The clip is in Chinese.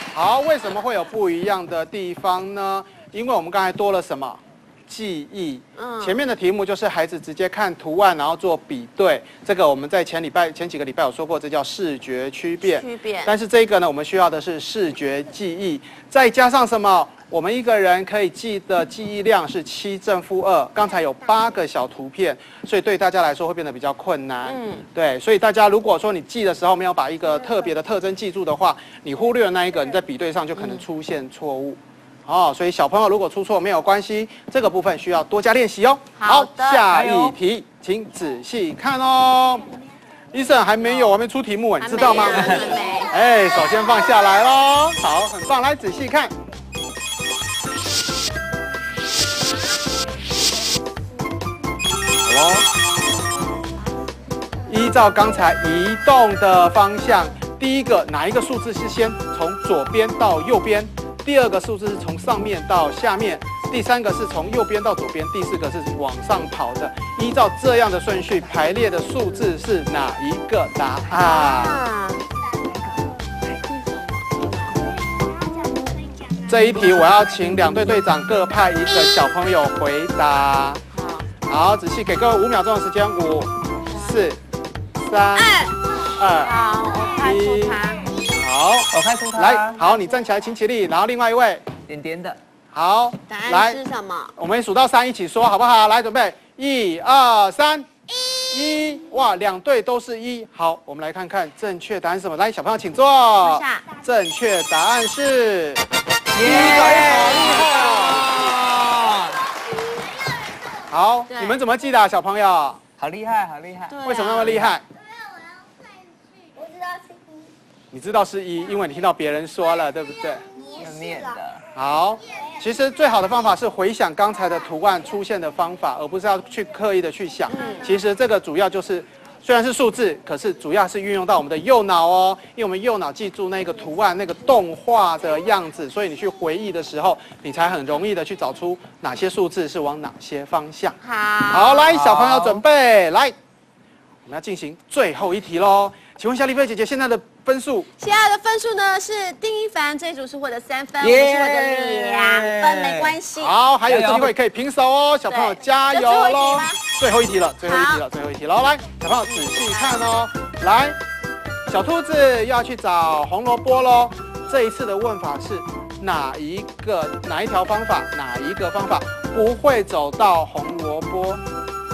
好。为什么会有不一样的地方呢？因为我们刚才多了什么？记忆。嗯前面的题目就是孩子直接看图案，然后做比对。这个我们在前礼拜、前几个礼拜有说过，这叫视觉区别。但是这个呢，我们需要的是视觉记忆，再加上什么？我们一个人可以记的记忆量是七正负二。刚才有八个小图片，所以对大家来说会变得比较困难。嗯对，所以大家如果说你记的时候没有把一个特别的特征记住的话，你忽略了那一个，你在比对上就可能出现错误。哦，所以小朋友如果出错没有关系，这个部分需要多加练习哦。好的下一题，请仔细看哦。医生还没有，我还没出题目，你知道吗？哎，首先放下来喽。好，很棒，来仔细看。好喽。依照刚才移动的方向，第一个哪一个数字是先从左边到右边？第二个数字是从上面到下面，第三个是从右边到左边，第四个是往上跑的。依照这样的顺序排列的数字是哪一个答案？啊，这一题我要请两队队长各派一个小朋友回答。好，好，仔细给各位五秒钟的时间，五、四、三、二，好，我看出他。好，我看出他来，好，你站起来，请起立，然后另外一位，点点的，好答，案来是，什么？我们数到三一起说，好不好？来，准备，一二三，一，哇，两队都是一，好，我们来看看正确答案是什么。来，小朋友请坐坐下。正确答案是，耶！好厉害好，你们怎么记的啊，小朋友？好厉害，好厉害！为什么那么厉害？你知道是一，因为你听到别人说了，对不对？要念的，好，其实最好的方法是回想刚才的图案出现的方法，而不是要去刻意的去想。其实这个主要就是，虽然是数字，可是主要是运用到我们的右脑哦，因为我们右脑记住那个图案、那个动画的样子，所以你去回忆的时候，你才很容易的去找出哪些数字是往哪些方向。好，好，来，小朋友准备来，我们要进行最后一题喽。请问一下丽菲姐姐，现在的分数现在的分数呢是丁一凡这一组是获得三分，我是获得两分，没关系。好，还有机会可以平手哦，小朋友加油喽！最后一题了，最后一题了，最后一题了。来，小朋友仔细看哦，来，小兔子要去找红萝卜喽。这一次的问法是哪一个哪一条方法哪一个方法不会走到红萝卜？